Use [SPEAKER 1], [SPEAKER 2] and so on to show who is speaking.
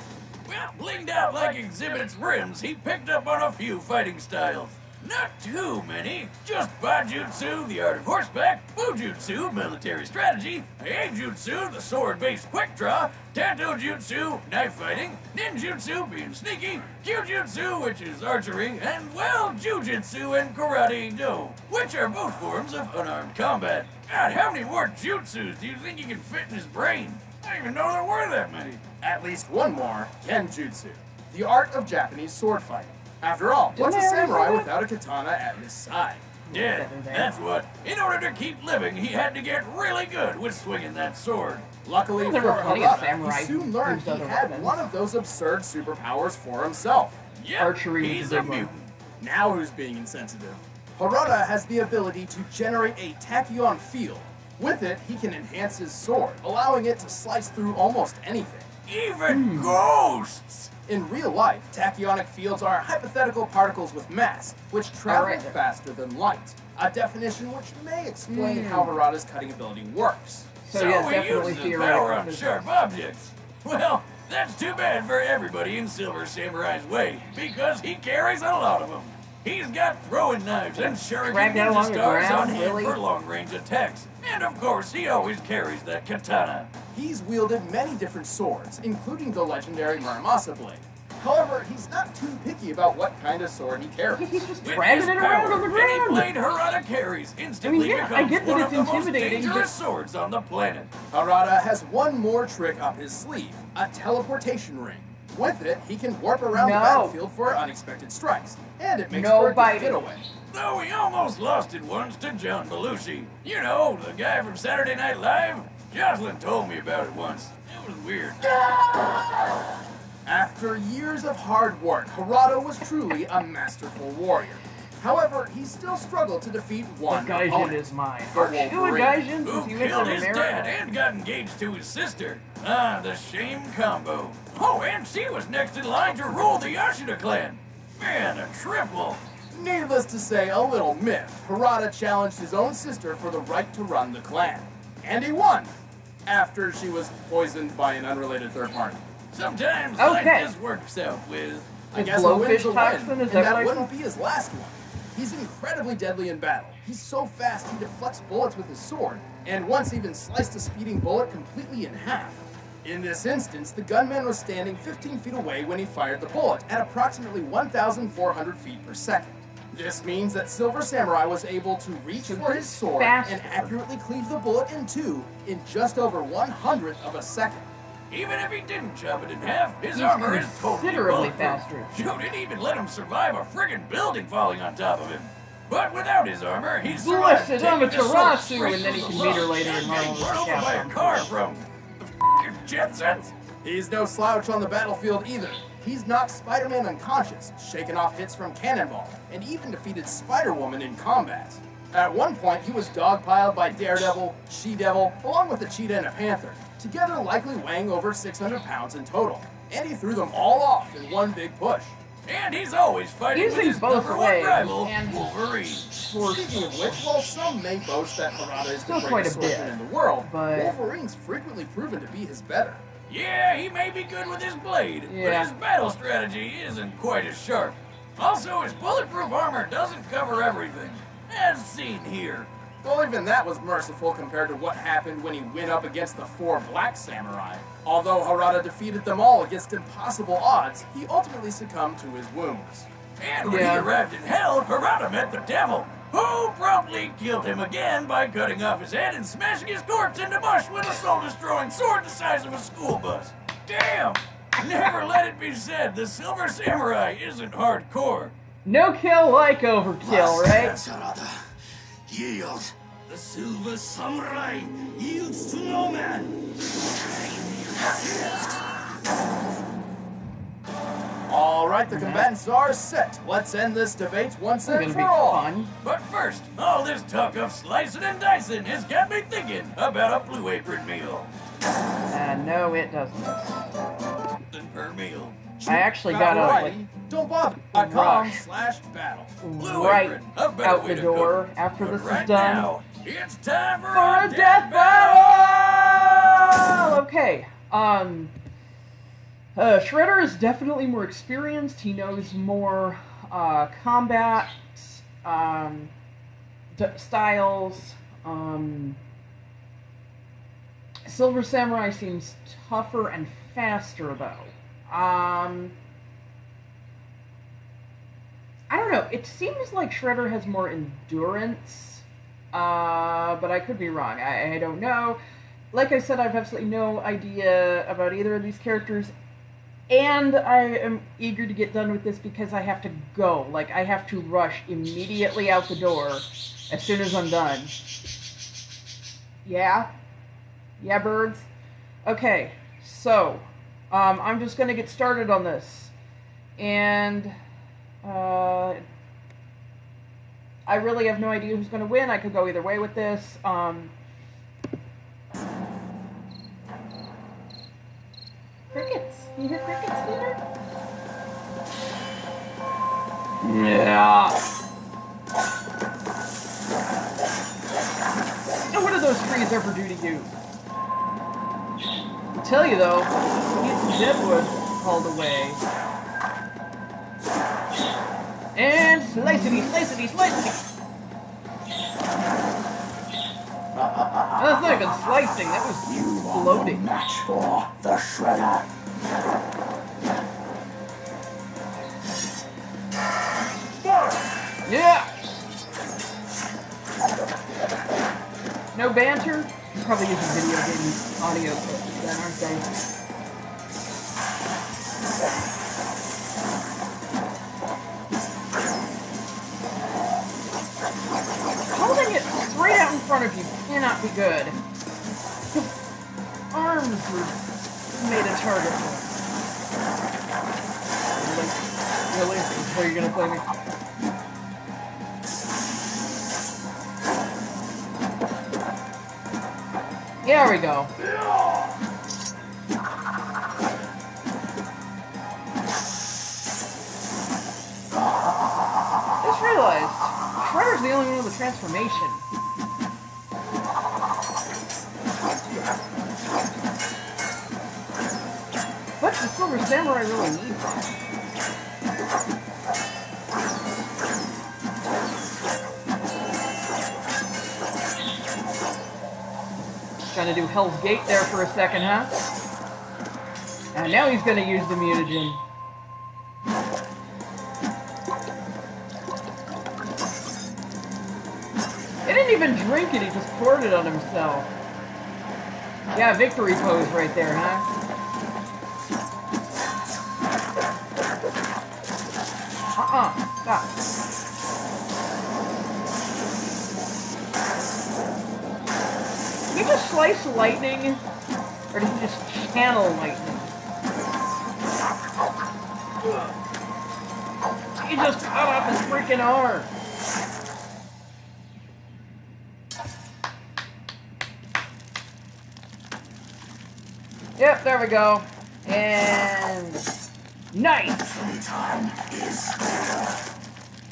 [SPEAKER 1] Well, blinged out like Xzibit's rims, he picked up on a few fighting styles. Not too many. Just Bajutsu, the art of horseback, Bujutsu, military strategy, Iaijutsu, the sword-based quick draw, Tanto Jutsu, knife fighting, Ninjutsu, being sneaky, Kyujutsu, which is archery, and, well, Jujutsu and Karate Do, which are both forms of unarmed combat. God, how many more jutsus do you think you can fit in his brain? I didn't even know there were that many.
[SPEAKER 2] At least one more, Kenjutsu, the art of Japanese sword fighting. After all, what's a
[SPEAKER 3] Didn't I already
[SPEAKER 2] samurai without a katana at his side?
[SPEAKER 1] Yeah, that's what. In order to keep living, he had to get really good with swinging that sword.
[SPEAKER 2] Luckily
[SPEAKER 3] There
[SPEAKER 2] for
[SPEAKER 3] were
[SPEAKER 2] Harada,
[SPEAKER 3] samurai
[SPEAKER 2] he soon learned
[SPEAKER 3] used
[SPEAKER 2] he had
[SPEAKER 3] weapons.
[SPEAKER 2] one of those absurd superpowers for himself.
[SPEAKER 1] Yep,
[SPEAKER 3] Archery is
[SPEAKER 1] he's
[SPEAKER 3] a
[SPEAKER 1] a
[SPEAKER 3] one.
[SPEAKER 1] mutant.
[SPEAKER 2] Now who's being insensitive? Harada has the ability to generate a tachyon field. With it, he can enhance his sword, allowing it to slice through almost anything.
[SPEAKER 1] Even hmm. ghosts!
[SPEAKER 2] In real life, tachyonic fields are hypothetical particles with mass, which travel
[SPEAKER 3] Alright then.
[SPEAKER 2] faster than light. A definition which may explain hmm. how Harada's cutting ability works.
[SPEAKER 3] So,
[SPEAKER 1] So,
[SPEAKER 3] yes,
[SPEAKER 1] he
[SPEAKER 3] definitely
[SPEAKER 1] uses power
[SPEAKER 3] theoretical
[SPEAKER 1] on sharp objects. Well, that's too bad for everybody in Silver Samurai's way, because he carries a lot of them. He's got throwing knives and shuriken
[SPEAKER 3] Dragged out
[SPEAKER 1] ninja
[SPEAKER 3] along
[SPEAKER 1] stars
[SPEAKER 3] ground,
[SPEAKER 1] on hand
[SPEAKER 3] really?
[SPEAKER 1] for long-range attacks. And of course, he always carries that katana.
[SPEAKER 2] He's wielded many different swords, including the legendary Muramasa blade. However, he's not too picky about what kind of sword he carries.
[SPEAKER 3] He's just
[SPEAKER 1] With
[SPEAKER 3] dragging it around on the
[SPEAKER 1] power, any
[SPEAKER 3] ground.
[SPEAKER 1] blade Harada carries instantly I
[SPEAKER 3] yeah, I get that
[SPEAKER 1] one
[SPEAKER 3] it's
[SPEAKER 1] of the most dangerous
[SPEAKER 3] but-
[SPEAKER 1] swords on the planet.
[SPEAKER 2] Harada has one more trick up his sleeve, a teleportation ring. With it, he can warp around the battlefield for unexpected strikes, and it makes
[SPEAKER 3] No
[SPEAKER 2] for a good
[SPEAKER 3] biting.
[SPEAKER 2] getaway.
[SPEAKER 1] Though we almost lost it once to John Belushi. You know, the guy from Saturday Night Live? Jocelyn told me about it once. It was weird.
[SPEAKER 2] After years of hard work, Harada was truly a masterful warrior. However, he still struggled to defeat one
[SPEAKER 3] What Gaijin
[SPEAKER 2] opponent.
[SPEAKER 3] is mine?
[SPEAKER 2] The
[SPEAKER 3] Are you a
[SPEAKER 2] Wolverine.
[SPEAKER 3] Gaijin
[SPEAKER 1] Who
[SPEAKER 3] since
[SPEAKER 1] killed his
[SPEAKER 3] America?
[SPEAKER 1] dad and got engaged to his sister. Ah, the shame combo. Oh, and she was next in line to rule the Yashida clan. Man, a triple.
[SPEAKER 2] Needless to say, a little myth, Harada challenged his own sister for the right to run the clan. And he won! After she was poisoned by an unrelated third party.
[SPEAKER 1] Sometimes
[SPEAKER 3] Okay.
[SPEAKER 1] life just works out with.
[SPEAKER 2] I
[SPEAKER 3] Is
[SPEAKER 2] guess a win's
[SPEAKER 3] blowfish
[SPEAKER 2] a win,
[SPEAKER 3] toxin, is
[SPEAKER 2] and
[SPEAKER 3] that
[SPEAKER 2] that
[SPEAKER 3] what I
[SPEAKER 2] wouldn't be his last one. He's incredibly deadly in battle. He's so fast he deflects bullets with his sword, and once even sliced a speeding bullet completely in half. In this instance, the gunman was standing 15 feet away when he fired the bullet at approximately 1,400 feet per second. This means that Silver Samurai was able to reach for his sword
[SPEAKER 3] faster.
[SPEAKER 2] and accurately cleave the bullet in two in just over one hundredth of a second.
[SPEAKER 1] Even if he didn't chop it in half, his
[SPEAKER 3] He's
[SPEAKER 1] armor is totally
[SPEAKER 3] considerably
[SPEAKER 1] bulletproof.
[SPEAKER 3] faster.
[SPEAKER 1] Shoot, it even let him survive a friggin' building falling on top of him. But without his armor, he's survived
[SPEAKER 3] Blessed
[SPEAKER 1] taking the sword
[SPEAKER 3] Amaterasu, and then he can meet her later
[SPEAKER 1] and
[SPEAKER 3] in
[SPEAKER 1] getting
[SPEAKER 3] Marvel's
[SPEAKER 1] run over by a car from the f***ing Jetsons.
[SPEAKER 2] He's no slouch on the battlefield either. He's knocked Spider-Man unconscious, shaken off hits from Cannonball, and even defeated Spider-Woman in combat. At one point, he was dogpiled by Daredevil, She-Devil, along with a cheetah and a panther, together likely weighing over 600 pounds in total. And he threw them all off in one big push.
[SPEAKER 1] And he's always fighting
[SPEAKER 3] Using
[SPEAKER 1] with his
[SPEAKER 3] both
[SPEAKER 1] number one
[SPEAKER 3] legs
[SPEAKER 1] rival,
[SPEAKER 3] and-
[SPEAKER 1] Wolverine.
[SPEAKER 2] Speaking of which, while some may boast that Harada is
[SPEAKER 3] Still
[SPEAKER 2] the
[SPEAKER 3] quite a
[SPEAKER 2] greatest swordsman
[SPEAKER 3] bit,
[SPEAKER 2] in the world,
[SPEAKER 3] but-
[SPEAKER 2] Wolverine's frequently proven to be his better.
[SPEAKER 1] Yeah, he may be good with his blade, but his battle strategy isn't quite as sharp. Also, his bulletproof armor doesn't cover everything, as seen here.
[SPEAKER 2] Well, even that was merciful compared to what happened when he went up against the four black samurai. Although Harada defeated them all against impossible odds, he ultimately succumbed to his wounds.
[SPEAKER 1] And when
[SPEAKER 3] Yeah.
[SPEAKER 1] he arrived in hell, Harada met the devil, who promptly killed him again by cutting off his head and smashing his corpse into mush with a soul-destroying sword the size of a school bus. Damn! Never let it be said the Silver Samurai isn't hardcore.
[SPEAKER 3] no kill like overkill, right?
[SPEAKER 4] Yield. The Silver Samurai yields to no man.
[SPEAKER 2] All right, the combatants are set. Let's end this debate once and for all.
[SPEAKER 3] fun.
[SPEAKER 1] But first, all this talk of slicing and dicing has got me thinking about a blue apron meal.
[SPEAKER 3] Uh, no, it doesn't.
[SPEAKER 1] Something per meal.
[SPEAKER 3] I actually
[SPEAKER 2] Got
[SPEAKER 3] got a
[SPEAKER 2] variety?
[SPEAKER 3] like
[SPEAKER 2] Don't bother. com slash battle.
[SPEAKER 1] Blue
[SPEAKER 3] right
[SPEAKER 1] apron,
[SPEAKER 3] out the door after
[SPEAKER 1] But
[SPEAKER 3] this
[SPEAKER 1] right
[SPEAKER 3] is done.
[SPEAKER 1] Now, it's time for,
[SPEAKER 3] for a death battle. Okay. Um. Uh, Shredder is definitely more experienced. He knows more uh, combat um, styles. Um, Silver Samurai seems tougher and faster, though. Um, I don't know. It seems like Shredder has more endurance, uh, but I could be wrong. I, I don't know. Like I said, I have absolutely no idea about either of these characters, and I am eager to get done with this because I have to go. Like, I have to rush immediately out the door as soon as I'm done. Yeah? Yeah, birds? Okay, so, um, I'm just gonna get started on this. And, uh, I really have no idea who's gonna win. I could go either way with this. Um, crickets. You hear crickets, Leader? Yeah. Now, what do those trees ever do to you? I'll tell you though, get some deadwood hauled away. And slice it, slice slicey, slicey, slicey. That's not even slicing, that was you exploding.
[SPEAKER 4] Match for the Shredder.
[SPEAKER 3] Yeah! No banter? You're probably using video game audio then, aren't they? Holding it straight out in front of you cannot be good. Arms were made a target for. Really? Really? Is where you're gonna play me? There we go. Just realized, Shredder's the only one with a transformation. What does Silver Samurai really need one? Trying to do Hell's Gate there for a second, huh? And now he's gonna use the mutagen. He didn't even drink it, he just poured it on himself. Yeah, victory pose right there, huh? Uh-uh, stop. Did he just slice lightning? Or did he just channel lightning? He just cut off his freaking arm. Yep, there we go. And nice.
[SPEAKER 4] Time is